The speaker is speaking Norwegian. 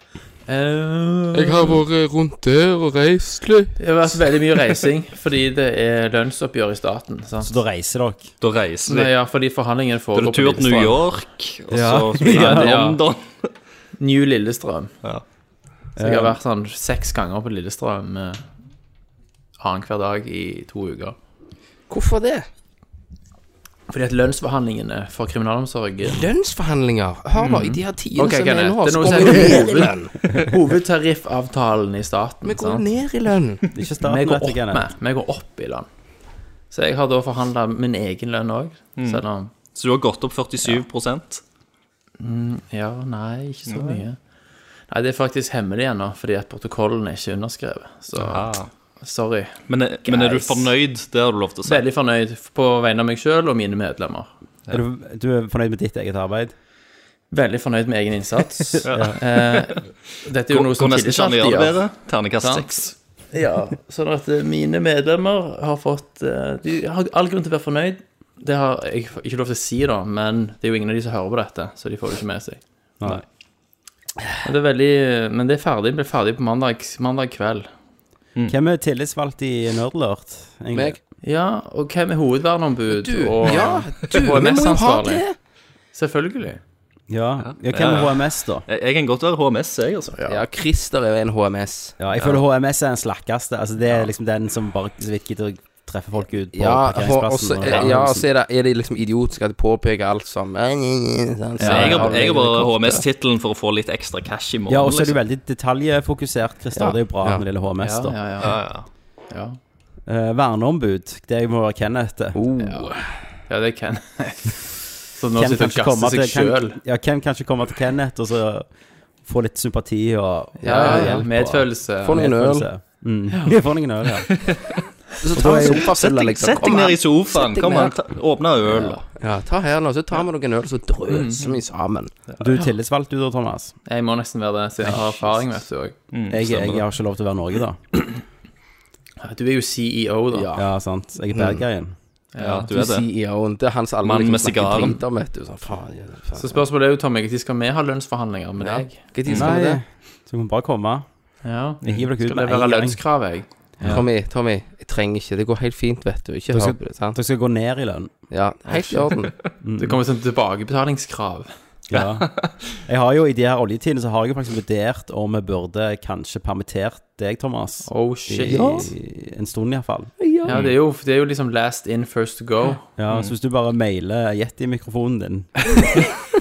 Eh, Jeg har vært rundt der og reist litt. Det har vært veldig mye reising, fordi det er lønnsoppgjør i staten. Så Sant? da reiser dere. Da reiser Nei, vi. ja, fordi forhandlingene Da er foregår det tur til New York, og Ja. så videre til Ja. London. New Lillestrøm. Ja. Eh. Så jeg har vært sånn seks ganger på Lillestrøm eh, annenhver dag i to uker. Hvorfor det? Fordi at lønnsforhandlingene for eh, kriminalomsorgen Lønnsforhandlinger. Hør nå, i de her tidene Ok, som er Kenneth, nå, det er så noe går som vi er ned i lønn. Hovedtariffavtalen i staten. Vi går sant? ned i lønn. Ikke Vi staten, går vet du, opp Kenneth. med. Vi går opp i lønn. Så jeg har da forhandla min egen lønn òg, Mm. selv om Så du har gått opp 47 Ja, nei, ikke så mye. Nei, det er faktisk hemmelig ennå, fordi at protokollen er ikke underskrevet. Så sorry. men, er- men er du Ah. Guys. fornøyd? Det har du lov til å si. Veldig fornøyd på vegne av meg sjøl og mine medlemmer. Er du, du er fornøyd med ditt eget arbeid? Veldig fornøyd med egen innsats. eh, dette er jo Går- noe som går nesten ikke an å tillitsvalgte gjøre det gjør. bedre. Ternekast Sant? 6. Ja, sånn at eh, mine medlemmer har fått eh, De har all grunn til å være fornøyd. Det har jeg ikke lov til å si, da, men det er jo ingen av de som hører på dette, så de får det ikke med seg. Nei. Men det er, veldig, eh, men det er ferdig. Blir ferdig på mandag, mandag kveld. Hvem er tillitsvalgt i Nerdlert? egentlig? Meg. Ja, og hvem er hovedverneombud? Du, og ja, du, vi må jo ha HMS-ansvarlig. det. Selvfølgelig. Ja. ja, hvem er HMS, da? Jeg, jeg kan godt være HMS, jeg, altså. Ja, Christer er jo en HMS. Ja, jeg føler HMS er den slakkeste. Altså, det er liksom den som bare så vidt gidder å treffe folk ut på Ja, og parkeringsplassen. så og- ja, og så er, det- er de liksom idiotiske at de påpeker alt som Så jeg, har, jeg har bare Ja. HMS-tittelen for å få litt ekstra cash i morgen. Ja, og så er du liksom. veldig detaljfokusert, Christer. Ja. Det er jo bra Ja. når det gjelder HMS, da. ja, ja. ja, ja. ja. Eh, verneombud, det må være Kenneth. det. Oh, ja det kan Så nå Hvem sitter kan han ikke og komme gasser til, seg sjøl. Ken, ja, hvem kan ikke komme til Kenneth og så få litt sympati og Ja, ja, ja. hjelp og- Medfølelse. Få noen øl. Mm. Få noen øl, ja. Så tar vi Sett sofafylla, deg, liksom. sett deg Kom ned i her. sofaen. Sett deg Kom ned. an, ta- åpne øl. Ja, ta her nå, så tar vi noen øl, så drøser vi sammen. Du er tillitsvalgt, du da, Thomas. Mm, Jeg må nesten være det, siden jeg har erfaring, vet du òg. Mm, Jeg, jeg har ikke lov til å være Norge, da. Du er jo CEO, da. Ja, Ja, sant. Jeg er Mm. bad guyen. Ja, du Du er det. CEO-en, det er han som alle Mannen liksom med snakker sigaren. drit om, vet du. Sånn, faen, ja, faen. Så spørsmålet er jo, Tommy, når skal vi ha lønnsforhandlinger med deg? Hva tid skal vi det? Nei, så kan vi bare komme. Ja. Jeg hiver dere ut Skal det med være en gang. lønnskrav, jeg? Tommy, Tommy, jeg trenger ikke. Det går helt fint, vet du. Ikke Da skal- hør på det. sant? Dere skal gå ned i lønn. Ja, helt i orden. Det kommer sånn tilbakebetalingskrav. Ja. Jeg har jo I de her oljetidene så har jeg jo faktisk vurdert om vi burde kanskje permittert deg, Thomas. Oh I, shit. i en stund, iallfall. Ja, det er, jo, det er jo liksom last in, first to go. Ja, Så hvis du bare mailer Yeti-mikrofonen din